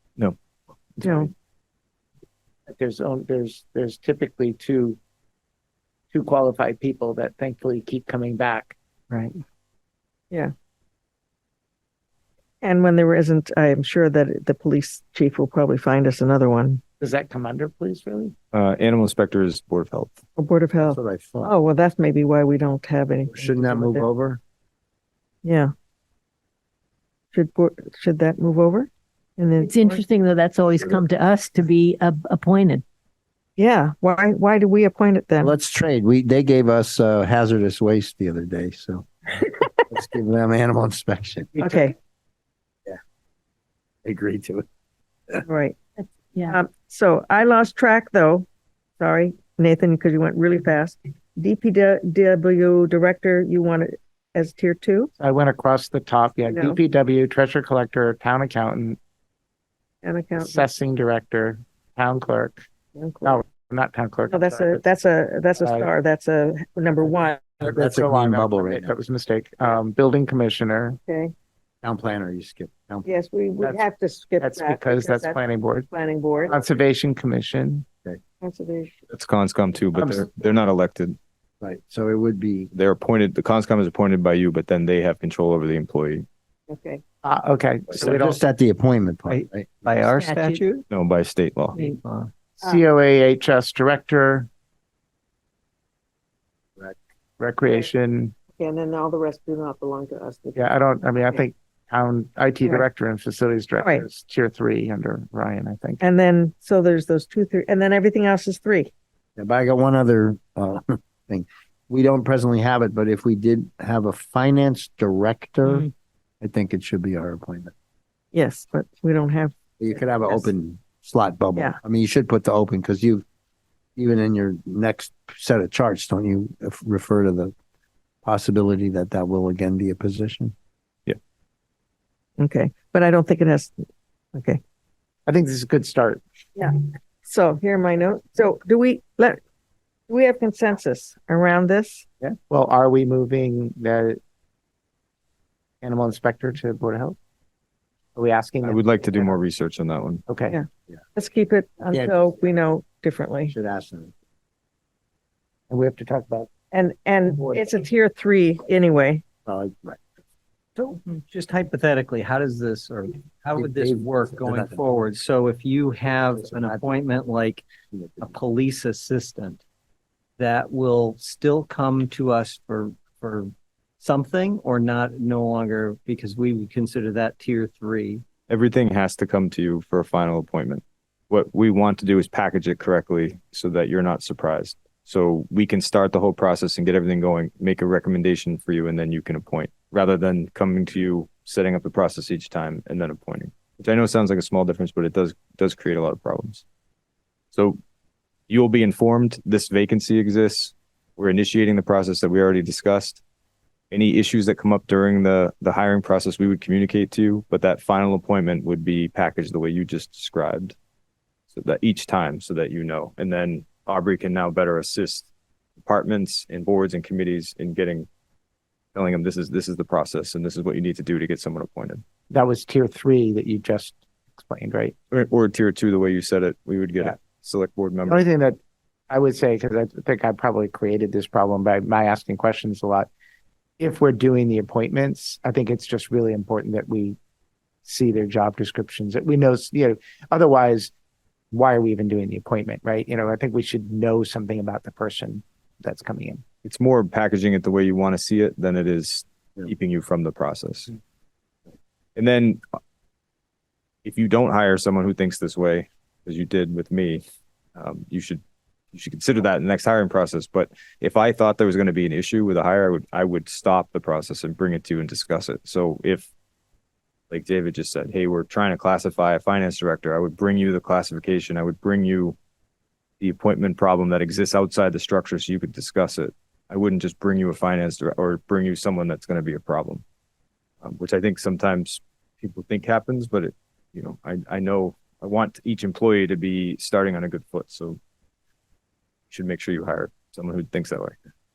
you know, There's, on- there's, there's typically two, two qualified people that thankfully keep coming back. right. Yeah. And when there isn't, I am sure that the police chief will probably find us another one. Does that come under police really? Uh, animal inspector is board of health. Or Board of Health. That's what I thought. Oh, well, that's maybe why we don't have any. Shouldn't that move over? Yeah. Should, board- should that move over? And then. It's interesting though, that's always come to us to be uh, appointed. Yeah, why, why do we appoint it then? Let's trade. We, they gave us uh, hazardous waste the other day, so let's give them animal inspection. Okay, Agree to it. all right. Yeah. Um, so I lost track though. Sorry, Nathan, because you went really fast. DPW director, you want it as tier two? I went across the top. Yeah. No. DPW, treasurer collector, town accountant, And account. assessing director, town clerk, No, not town clerk. Oh, I'm that's sorry. a, that's a, that's a Uh, star. That's a number one. That's a So I clean know bubble right now. That was a mistake. Um, building commissioner. Okay, Town planner, you skip. Town- yes, we, we That's- have to skip that. That's because that's planning board. Planning board, Conservation commission. conservation, That's conscom too, but I'm s- they're, they're not elected. Right, so it would be, They're appointed, the conscom is appointed by you, but then they have control over the employee. okay. Uh, okay. So so we don't, just at the appointment part, right? By our Statute. statute? No, by state law. Uh, COAHS director. Rec. Recreation. Okay, And then all the rest do not belong to us. Yeah, I don't, I mean, I Okay. think town IT All right. director and facilities right. director is tier three under Ryan, I think. And then, so there's those two, three, and then everything else is three. Yeah, But I got one other uh, thing. We don't presently have it, but if we did have a finance director, I think it should be our appointment. Yes, but we don't have, You could have an Yes. open slot bubble. Yeah. I mean, you should put the open because you, even in your next set of charts, don't you f- refer to the possibility that that will again be a position? okay, but I don't think it has, okay. I think this is a good start. So here are my notes. So do we, let, do we have consensus around this? Yeah. Well, are we moving the animal inspector to Board of Health? Are we asking? I them? would like to do more research on that one. Okay. Yeah. Let's keep it until we know You differently. should ask them. And we have to talk about, And, and it's a tier three anyway. Uh, right. So hmm, just hypothetically, how does this, or how would this They've- work they're going not gonna- forward? So if you have They're an not- appointment like a police assistant that will still come to us for, for something or not, no longer, because we would consider that tier three. Everything has to come to you for a final appointment. What we want to do is package it correctly so that you're not surprised. So we can start the whole process and get everything going, make a recommendation for you, and then you can appoint, rather than coming to you, setting up the process each time and then appointing. Which I know sounds like a small difference, but it does, does create a lot of problems. So you'll be informed this vacancy exists. We're initiating the process that we already discussed. any issues that come up during the the hiring process we would communicate to you but that final appointment would be packaged the way you just described so that each time so that you know and then aubrey can now better assist departments and boards and committees in getting telling them this is this is the process and this is what you need to do to get someone appointed that was tier three that you just explained, right? or, or tier two the way you said it we would get Yeah. Oh, a select board The member only thing that I would say, because I think I probably created this problem by my asking questions a lot. If we're doing the appointments, I think it's just really important that we see their job descriptions, that we know, you know, otherwise, why are we even doing the appointment, right? You know, I think we should know something about the person that's coming in. it's more packaging it the way you want to see it than it is Yeah. keeping you from the process. And then uh, if you don't hire someone who thinks this way, as you did with me, um, you should you should consider that in the next hiring process. But if I thought there was going to be an issue with a hire, I would I would stop the process and bring it to you and discuss it. So if like David just said, hey, we're trying to classify a finance director, I would bring you the classification. I would bring you the appointment problem that exists outside the structure so you could discuss it. I wouldn't just bring you a finance dir- or bring you someone that's going to be a problem, um, which I think sometimes people think happens, but it, you know, I, I know I want each employee to be starting on a good foot. So you should make sure you hire someone who thinks that way.